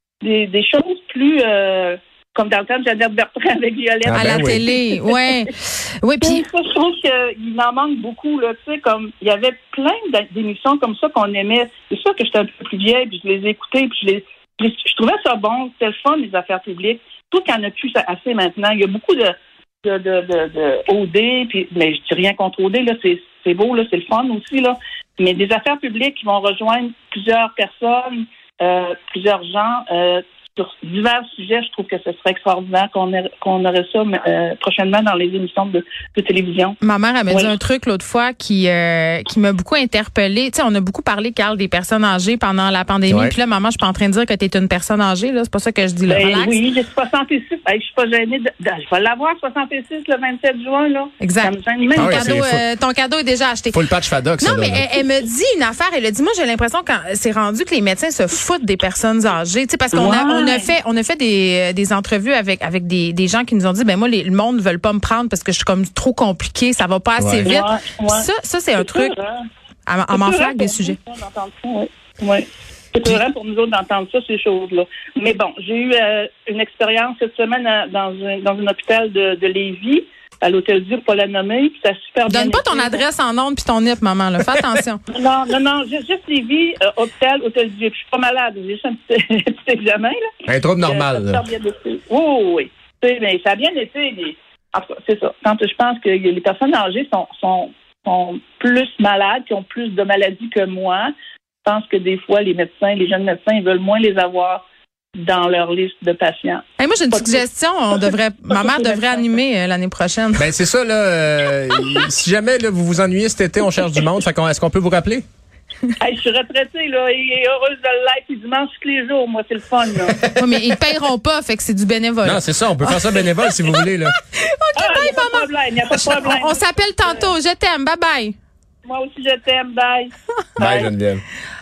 des, des choses plus euh, comme dans le temps de Jeannette Bertrand avec Violette. Ah, à ben la oui. télé, ouais. Oui, puis Puis Ben, ça, je trouve qu'il en manque beaucoup. Là, tu sais, comme il y avait plein d'a- d'émissions comme ça qu'on aimait. C'est sûr que j'étais un peu plus vieille, puis je les écoutais, puis je les, puis je trouvais ça bon. C'était le fun les affaires publiques. Je trouve qu'il n'y en a plus assez maintenant. Il y a beaucoup de de, de, de, de OD, puis mais je dis rien contre OD, là, c'est c'est beau, là, c'est le fun aussi, là. Mais des affaires publiques qui vont rejoindre plusieurs personnes, euh, plusieurs gens. euh, sur divers sujets, je trouve que ce serait extraordinaire qu'on ait- qu'on aurait ça mais, euh, prochainement dans les émissions de de télévision. Ma mère, elle m'a Oui. dit un truc l'autre fois qui euh, qui m'a beaucoup interpellée. Tu sais, on a beaucoup parlé, Carl, des personnes âgées pendant la pandémie. Ouais. Puis là, maman, je suis pas en train de dire que tu es une personne âgée. là. C'est pas ça que je dis. Là. Ben Relax. oui, j'ai 66. Hey, je suis pas gênée. de- de- je vais l'avoir, 66, le 27 juin, là. Ça Exact. me gêne même Ah Ton, ouais, pas. c'est cadeau, fou. euh, ton cadeau est déjà acheté. Faut le patch FADOC, ça, Non, mais Donald. elle, elle me dit une affaire. Elle a dit, moi, j'ai l'impression que c'est rendu que les médecins se foutent des personnes âgées. Tu sais, parce qu'on a, Ouais. on a fait, on a fait des, euh, des entrevues avec, avec des, des gens qui nous ont dit, ben moi, les, le monde ne veut pas me prendre parce que je suis comme trop compliqué, ça va pas assez Ouais. vite. Ouais, ouais. Ça, ça c'est un C'est truc. sûr, hein. À, C'est à m'en sûr, faire hein, des pour sujets. nous, d'entendre ça, ouais. Ouais. C'est vrai pour nous autres d'entendre ça, ces choses-là. Mais bon, j'ai eu euh, une expérience cette semaine à- dans, un, dans un hôpital de, de Lévis, à l'hôtel Dieu, pour la nommer, puis ça a super bien Donne pas ton été. adresse en ondes puis ton IP, maman. Là. Fais attention. Non, non, non, juste, juste Lévis, euh, hôpital, hôtel Dieu. Puis je suis pas malade, j'ai juste un petit, un petit examen, là. Un trouble normal. Euh, là. ça sort bien de- Oui, oui, oui. Tu sais, mais ça a bien été. mais- en tout cas, c'est ça. Quand je pense que les personnes âgées sont, sont, sont plus malades, qui ont plus de maladies que moi, je pense que des fois, les médecins, les jeunes médecins, ils veulent moins les avoir dans leur liste de patients. Hey, moi, j'ai une Pas de- suggestion. On devrait, ma mère devrait animer euh, l'année prochaine. Ben c'est ça là. euh, si jamais là, vous vous ennuyez cet été, on cherche du monde. Fait qu'on, est-ce qu'on peut vous rappeler Hey, je suis retraitée, là, et heureuse de l'être, puis dimanche tous les jours, moi, c'est le fun, là. Ouais, mais ils te paieront pas, fait que c'est du bénévole. Non, c'est ça. On peut faire ça bénévole si vous voulez là. Ah, il n'y a pas de problème, il n'y a pas de problème. on on s'appelle tantôt. Je t'aime. Bye bye. Moi aussi, je t'aime, bye. Bye Geneviève.